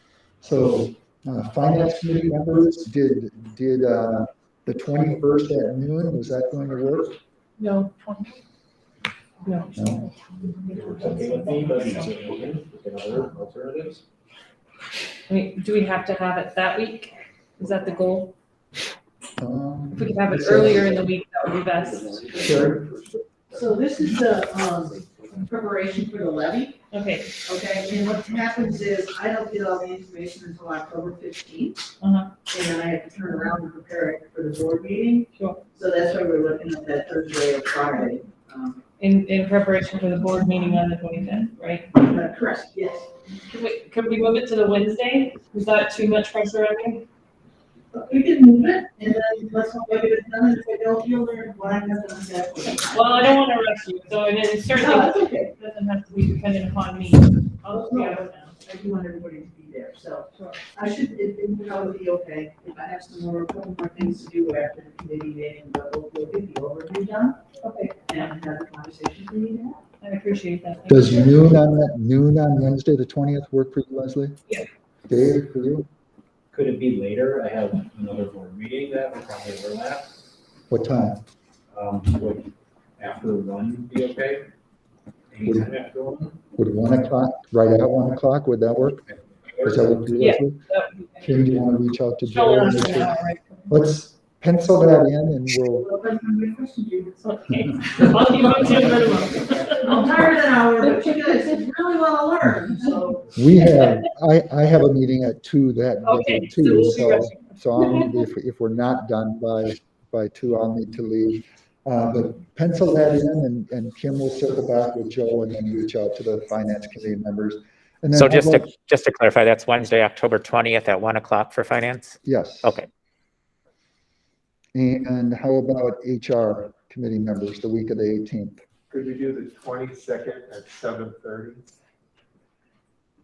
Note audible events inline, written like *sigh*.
So, uh, finance committee members, did, did, uh, the twenty-first at noon, was that going to work? No. No. No? Okay, with me, but it's open, we can other alternatives. I mean, do we have to have it that week? Is that the goal? Um, If we could have it so- earlier in the week, that would be best. Sure. So this is the, um, preparation for the levy, Okay, okay, and what happens is, I don't get all the information until October fifteenth. Uh-huh. And then I have to turn around and prepare it for the board meeting. Sure. So that's why we're looking at that Thursday or Friday, um, in, in preparation for the board meeting on the twenty-fifth, right? but correct, yes. Could we, could we move it to the Wednesday? Is that too much pressure on you? But We can move it, and then let's hope I get it done, and if I don't, you'll learn what I'm gonna have to. Well, I don't want to rush you, so and it No, certainly that's okay, doesn't have to be dependent upon me. I'll just be out now. I do want everybody to be there, so Sure. I should, it, it would probably be okay, if I have some more, a couple more things to do after the committee meeting, but we'll, we'll get the overview done. Okay, and have the conversations we need to have. I appreciate that. Thank Does you. noon on that, noon on Wednesday, the twentieth, work for you, Leslie? Yeah. Dave, for you? Could it be later? I have another board meeting that will probably overlap. What time? Um, would after one be okay? Anytime after one? Would one o'clock, right at one o'clock, would that work? Is that what you, Yeah. Leslie? That would be better. Kim, do you want to reach out to Don't Joe? and rush make it sure- out, right? Let's pencil that in and we'll, Well, but my question to you is, Okay, *laughs* I'll be on to minimum. *laughs* I'm tired an hour, but you guys really want to learn, so. we have, I, I have a meeting at two that, Okay, day so too, we'll be so, rushing. so I'll, need- if, if we're not done by, by two, I'll need to leave. Uh, but pencil that in and, and Kim will circle back with Joe and then reach out to the finance committee members. And then So how just about- to, just to clarify, that's Wednesday, October 20th at 1 o'clock for finance? Yes. Okay, And how about HR committee members, the week of the eighteenth? Could we do the twenty-second at seven thirty?